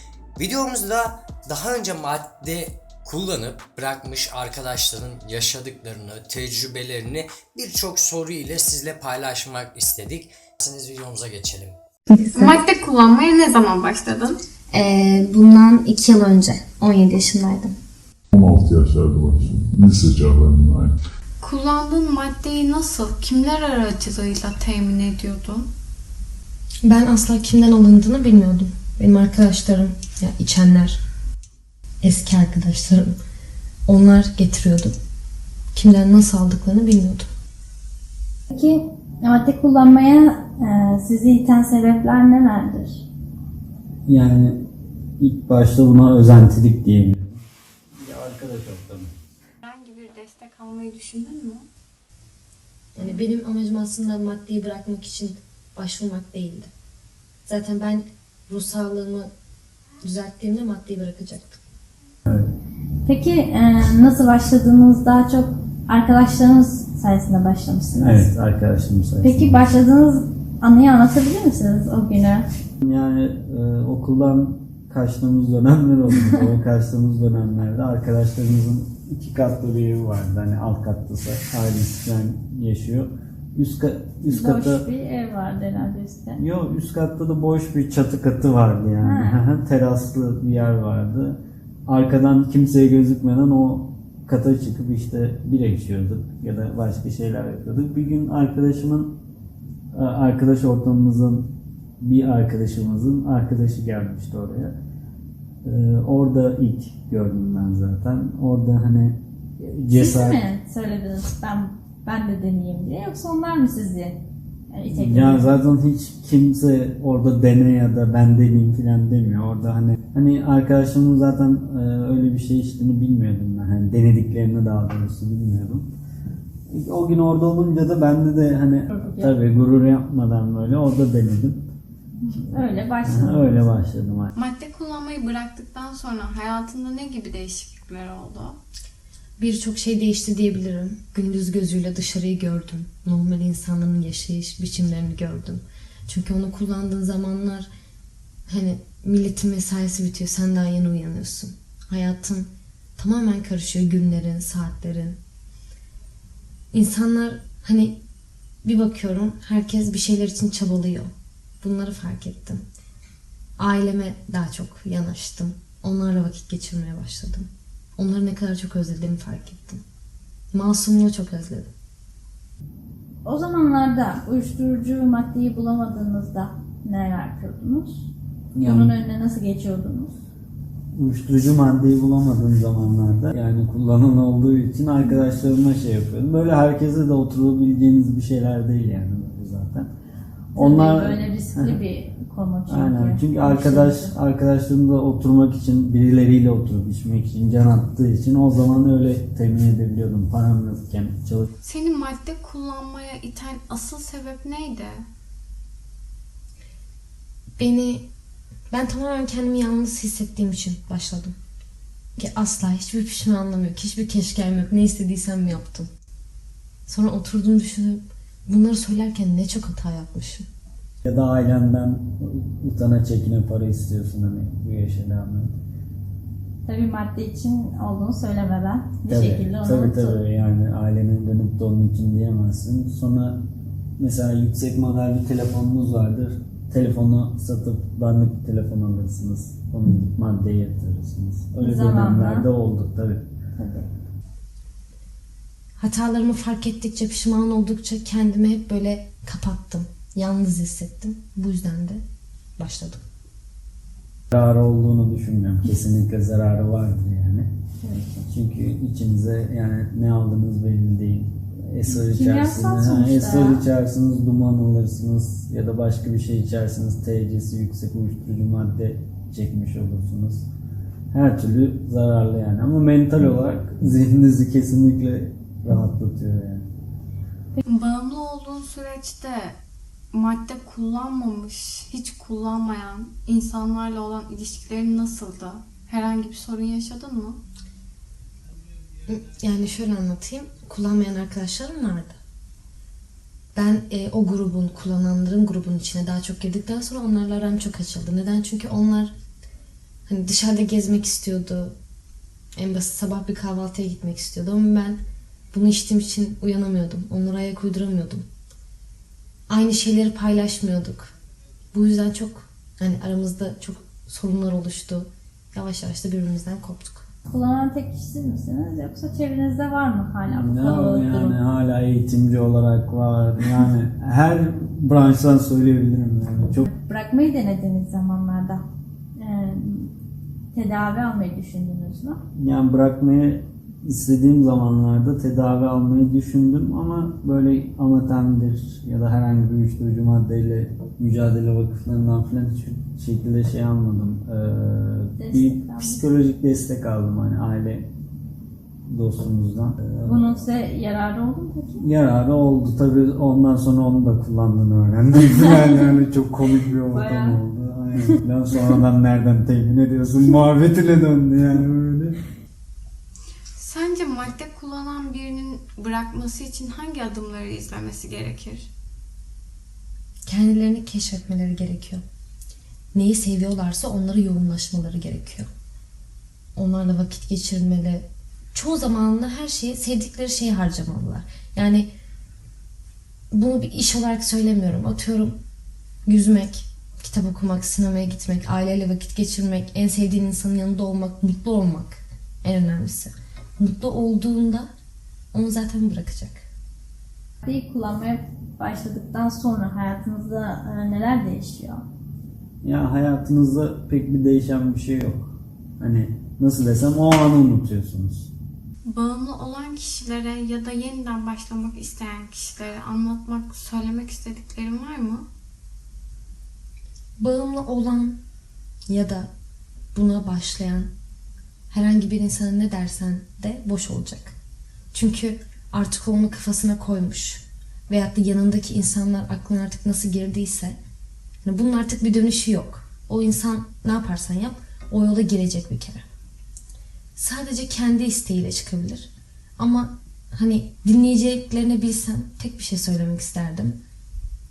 Videomuzda daha önce madde kullanıp bırakmış arkadaşların yaşadıklarını, tecrübelerini birçok soru ile sizle paylaşmak istedik. Siz videomuza geçelim. Madde kullanmaya ne zaman başladın? Ee, bundan 2 yıl önce 17 yaşındaydım. 16 yaşlarda başladım. Lise çağlarında aynı. Kullandığın maddeyi nasıl, kimler aracılığıyla temin ediyordun? Ben asla kimden alındığını bilmiyordum. Benim arkadaşlarım, ya içenler, eski arkadaşlarım, onlar getiriyordu. Kimden nasıl aldıklarını bilmiyordum. Peki madde kullanmaya e, sizi iten sebepler nelerdir? Yani ilk başta buna özentilik diyebilirim. Ya arkadaş ortamı. Herhangi bir destek almayı düşündün mü? Yani benim amacım aslında maddeyi bırakmak için başvurmak değildi. Zaten ben ruh sağlığımı düzelttiğimde maddeyi bırakacaktım. Peki e, nasıl başladığınız daha çok arkadaşlarınız sayesinde başlamışsınız. Evet arkadaşım sayesinde. Peki başladığınız anıyı anlatabilir misiniz o günü? Yani e, okuldan kaçtığımız dönemler oldu. o kaçtığımız dönemlerde arkadaşlarımızın iki katlı bir evi vardı. Hani alt katlısı ailesi falan yaşıyor. Üst, ka- üst Boş kata bir ev vardı herhalde üstte. Yok üst katta da boş bir çatı katı vardı yani. Teraslı bir yer vardı. Arkadan kimseye gözükmeden o kata çıkıp işte bira içiyorduk ya da başka şeyler yapıyorduk. Bir gün arkadaşımın arkadaş ortamımızın bir arkadaşımızın arkadaşı gelmişti oraya. Ee, orada ilk gördüm ben zaten. Orada hani cesaret Siz mi söylediniz ben ben de deneyeyim diye yoksa onlar mı sizi yani itekledi? Ya zaten hiç kimse orada dene ya da ben deneyeyim falan demiyor. Orada hani hani arkadaşımın zaten e, öyle bir şey içtiğini bilmiyordum ben. Hani denediklerini daha doğrusu bilmiyordum. O gün orada olunca da bende de hani Gurur tabii gurur yapmadan böyle orada denedim. Öyle başladı. Öyle başladım. Madde kullanmayı bıraktıktan sonra hayatında ne gibi değişiklikler oldu? Birçok şey değişti diyebilirim. Gündüz gözüyle dışarıyı gördüm. Normal insanların yaşayış biçimlerini gördüm. Çünkü onu kullandığın zamanlar hani milletin mesaisi bitiyor. Sen daha yeni uyanıyorsun. Hayatın tamamen karışıyor. Günlerin, saatlerin. İnsanlar hani bir bakıyorum herkes bir şeyler için çabalıyor. Bunları fark ettim. Aileme daha çok yanaştım. Onlarla vakit geçirmeye başladım. Onları ne kadar çok özlediğimi fark ettim. Masumluğu çok özledim. O zamanlarda uyuşturucu maddeyi bulamadığınızda neler yapıyordunuz? Bunun Yani önüne nasıl geçiyordunuz? uyuşturucu maddeyi bulamadığım zamanlarda yani kullanan olduğu için arkadaşlarıma şey yapıyordum. Böyle herkese de oturabileceğiniz bir şeyler değil yani zaten. Onlar Tabii böyle riskli bir konu çünkü. Aynen. Çünkü arkadaş Uyuşturucu. arkadaşlarımla oturmak için birileriyle oturup içmek için can attığı için o zaman öyle temin edebiliyordum param yokken çalış. Seni madde kullanmaya iten asıl sebep neydi? Beni ben tamamen kendimi yalnız hissettiğim için başladım. Ki asla hiçbir pişmanlığım yok. Hiçbir keşkem yok. Ne istediysem yaptım. Sonra oturdum düşünüp bunları söylerken ne çok hata yapmışım. Ya da ailenden utana çekine para istiyorsun hani bu yaşa rağmen. Tabii madde için olduğunu söylemeden bir Tabii, şekilde onu tabii tut- tabii yani ailenin dönüp de onun için diyemezsin. Sonra mesela yüksek model bir telefonunuz vardır. Telefonu satıp dandik bir telefon alırsınız. Onu maddeye yatırırsınız. Öyle Zamanla. dönemlerde oldu tabii. Tabii. Hatalarımı fark ettikçe, pişman oldukça kendimi hep böyle kapattım. Yalnız hissettim. Bu yüzden de başladım. zararı olduğunu düşünmüyorum. Kesinlikle zararı vardır yani. Çünkü içinize yani ne aldığınız belli değil. Esrar içersiniz, sonuçta esrar içersiniz, duman alırsınız ya da başka bir şey içersiniz, TC'si yüksek uyuşturucu madde çekmiş olursunuz. her türlü zararlı yani. Ama mental olarak zihninizi kesinlikle rahatlatıyor yani. Bağımlı olduğun süreçte madde kullanmamış, hiç kullanmayan insanlarla olan ilişkilerin nasıldı? Herhangi bir sorun yaşadın mı? Yani şöyle anlatayım. Kullanmayan arkadaşlarım vardı. Ben e, o grubun, kullananların grubun içine daha çok girdikten sonra onlarla aram çok açıldı. Neden? Çünkü onlar hani dışarıda gezmek istiyordu. En basit sabah bir kahvaltıya gitmek istiyordu ama ben bunu içtiğim için uyanamıyordum. Onlara ayak uyduramıyordum. Aynı şeyleri paylaşmıyorduk. Bu yüzden çok hani aramızda çok sorunlar oluştu. Yavaş yavaş da birbirimizden koptuk. Kullanan tek kişi misiniz yoksa çevrenizde var mı hala bu Ya, kalabalık yani durum? hala eğitimci olarak var. Yani her branştan söyleyebilirim yani. Çok Bırakmayı denediğiniz zamanlarda e, tedavi almayı düşündünüz mü? yani bırakmayı istediğim zamanlarda tedavi almayı düşündüm ama böyle amatemdir ya da herhangi bir uyuşturucu maddeyle mücadele vakıflarından falan hiçbir şekilde şey almadım. Ee, Destek bir aldın. psikolojik destek aldım hani aile dostumuzdan. Ee, Bunun size yararı oldu mu peki? Yararı oldu tabii ondan sonra onu da kullandığını öğrendim. yani, yani çok komik bir ortam Bayağı. oldu. Aynen. Ben sonradan nereden temin ediyorsun muhabbetine döndü yani böyle. Sence madde kullanan birinin bırakması için hangi adımları izlemesi gerekir? kendilerini keşfetmeleri gerekiyor. Neyi seviyorlarsa onlara yoğunlaşmaları gerekiyor. Onlarla vakit geçirmeli. Çoğu zamanla her şeyi sevdikleri şeyi harcamalılar. Yani bunu bir iş olarak söylemiyorum. Atıyorum yüzmek, kitap okumak, sinemaya gitmek, aileyle vakit geçirmek, en sevdiğin insanın yanında olmak, mutlu olmak en önemlisi. Mutlu olduğunda onu zaten bırakacak. Maddeyi kullanmaya başladıktan sonra hayatınızda e, neler değişiyor? Ya hayatınızda pek bir değişen bir şey yok. Hani nasıl desem o anı unutuyorsunuz. Bağımlı olan kişilere ya da yeniden başlamak isteyen kişilere anlatmak, söylemek istediklerin var mı? bağımlı olan ya da buna başlayan herhangi bir insana ne dersen de boş olacak. Çünkü artık onu kafasına koymuş. Veyahut da yanındaki insanlar aklına artık nasıl girdiyse yani bunun artık bir dönüşü yok. O insan ne yaparsan yap o yola girecek bir kere. Sadece kendi isteğiyle çıkabilir. Ama hani dinleyeceklerini bilsem tek bir şey söylemek isterdim